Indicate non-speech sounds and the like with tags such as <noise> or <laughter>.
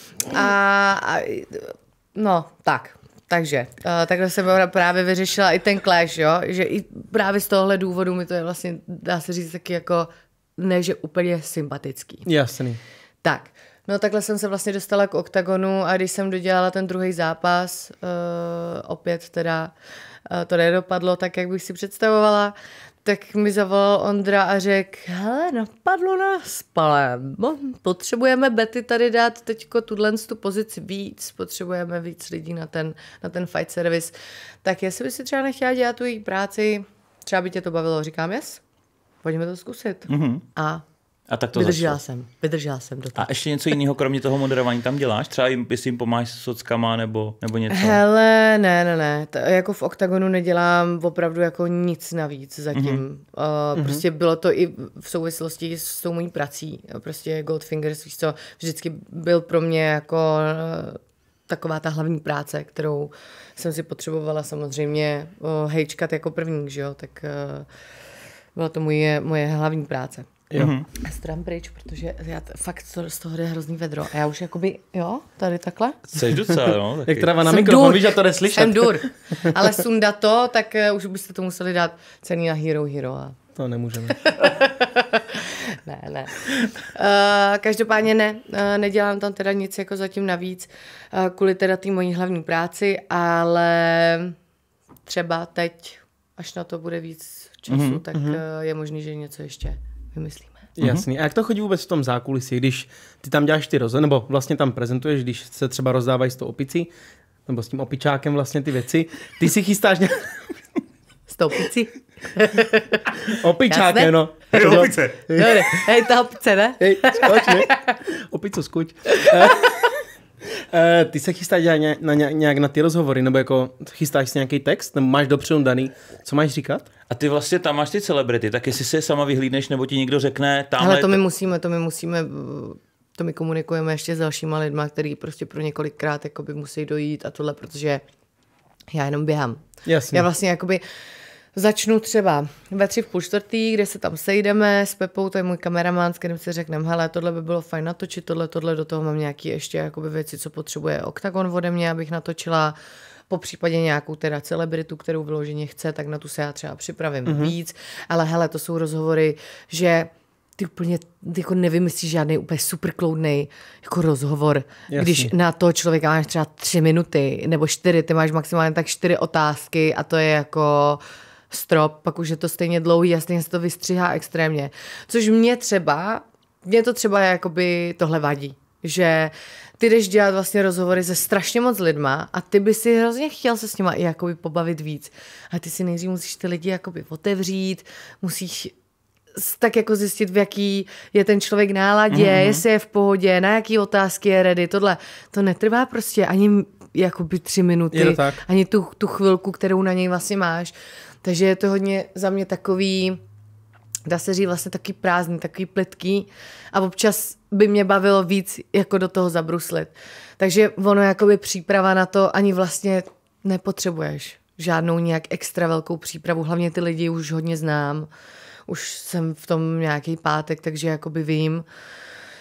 a, a no tak. Takže uh, takhle jsem právě vyřešila i ten clash, jo? že i právě z tohohle důvodu mi to je vlastně, dá se říct, taky jako ne, že úplně sympatický. Jasný. Tak, No takhle jsem se vlastně dostala k OKTAGONu a když jsem dodělala ten druhý zápas, uh, opět teda uh, to nedopadlo tak, jak bych si představovala, tak mi zavolal Ondra a řekl, hele, napadlo nás palem. No, potřebujeme Betty tady dát teďko tuhle tu pozici víc, potřebujeme víc lidí na ten, na ten fight service. Tak jestli by si třeba nechtěla dělat tu její práci, třeba by tě to bavilo, říkám, yes, pojďme to zkusit. Mm-hmm. A a tak to vydržela začalo. jsem, vydržela jsem do toho. A ještě něco jiného, kromě toho moderování tam děláš? Třeba jim, jestli jim pomáháš s sockama nebo, nebo něco? Hele, ne, ne, ne. To, jako v OKTAGONu nedělám opravdu jako nic navíc zatím. Mm-hmm. Uh, prostě bylo to i v souvislosti s tou mojí prací. Prostě Goldfingers, víš co, vždycky byl pro mě jako uh, taková ta hlavní práce, kterou jsem si potřebovala samozřejmě uh, hejčkat jako první, že jo, tak uh, byla to moje, moje hlavní práce. Jo. Mm-hmm. A stran pryč, protože já t- fakt to, z toho jde hrozný vedro. A já už jakoby, jo, tady takhle. Jsi docela, no. <laughs> Jak trava na mikrofon, víš, a to jde slyšet. Jsem dur. <laughs> Ale sunda to, tak uh, už byste to museli dát cený na Hero Hero. A... To nemůžeme. <laughs> ne, ne. Uh, každopádně ne, uh, nedělám tam teda nic jako zatím navíc, uh, kvůli teda té mojí hlavní práci, ale třeba teď, až na to bude víc času, mm-hmm. tak uh, je možný, že něco ještě vymyslíme. Jasný. A jak to chodí vůbec v tom zákulisí, když ty tam děláš ty rozhovory, nebo vlastně tam prezentuješ, když se třeba rozdávají s tou opicí, nebo s tím opičákem vlastně ty věci, ty si chystáš nějak... <laughs> S tou opicí? <laughs> Opičákem, no. Hej, opice. Hej, ta opice, ne? Hej, skoč, ne? Opico, skuť. <laughs> Uh, ty se chystáš nějak na, nějak na ty rozhovory, nebo jako chystáš si nějaký text, nebo máš dopředu daný, co máš říkat? A ty vlastně tam máš ty celebrity, tak jestli si je sama vyhlídneš, nebo ti někdo řekne, tam. Ale to my musíme, to my musíme, to my komunikujeme ještě s dalšíma lidma, který prostě pro několikrát jakoby musí dojít a tohle, protože já jenom běhám. Jasně. Já vlastně jakoby, uh, Začnu třeba ve tři v půl čtvrtý, kde se tam sejdeme s Pepou, to je můj kameraman, s kterým si řekneme, hele, tohle by bylo fajn natočit, tohle, tohle, do toho mám nějaký ještě jakoby věci, co potřebuje OKTAGON ode mě, abych natočila, po případě nějakou teda celebritu, kterou vyloženě chce, tak na tu se já třeba připravím mm-hmm. víc, ale hele, to jsou rozhovory, že ty úplně ty jako nevymyslíš žádný úplně super kloudný jako rozhovor, Jasně. když na toho člověka máš třeba tři minuty nebo čtyři, ty máš maximálně tak čtyři otázky a to je jako strop, pak už je to stejně dlouhý a stejně se to vystříhá extrémně. Což mě třeba, mě to třeba jakoby tohle vadí, že ty jdeš dělat vlastně rozhovory se strašně moc lidma a ty by si hrozně chtěl se s nima i jakoby pobavit víc. A ty si nejdřív musíš ty lidi jakoby otevřít, musíš tak jako zjistit, v jaký je ten člověk náladě, mm-hmm. jestli je v pohodě, na jaký otázky je ready, tohle. To netrvá prostě ani jakoby tři minuty, ani tu, tu chvilku, kterou na něj vlastně máš. Takže je to hodně za mě takový, dá se říct vlastně takový prázdný, takový plitký a občas by mě bavilo víc jako do toho zabruslit. Takže ono jakoby příprava na to ani vlastně nepotřebuješ žádnou nějak extra velkou přípravu. Hlavně ty lidi už hodně znám. Už jsem v tom nějaký pátek, takže jakoby vím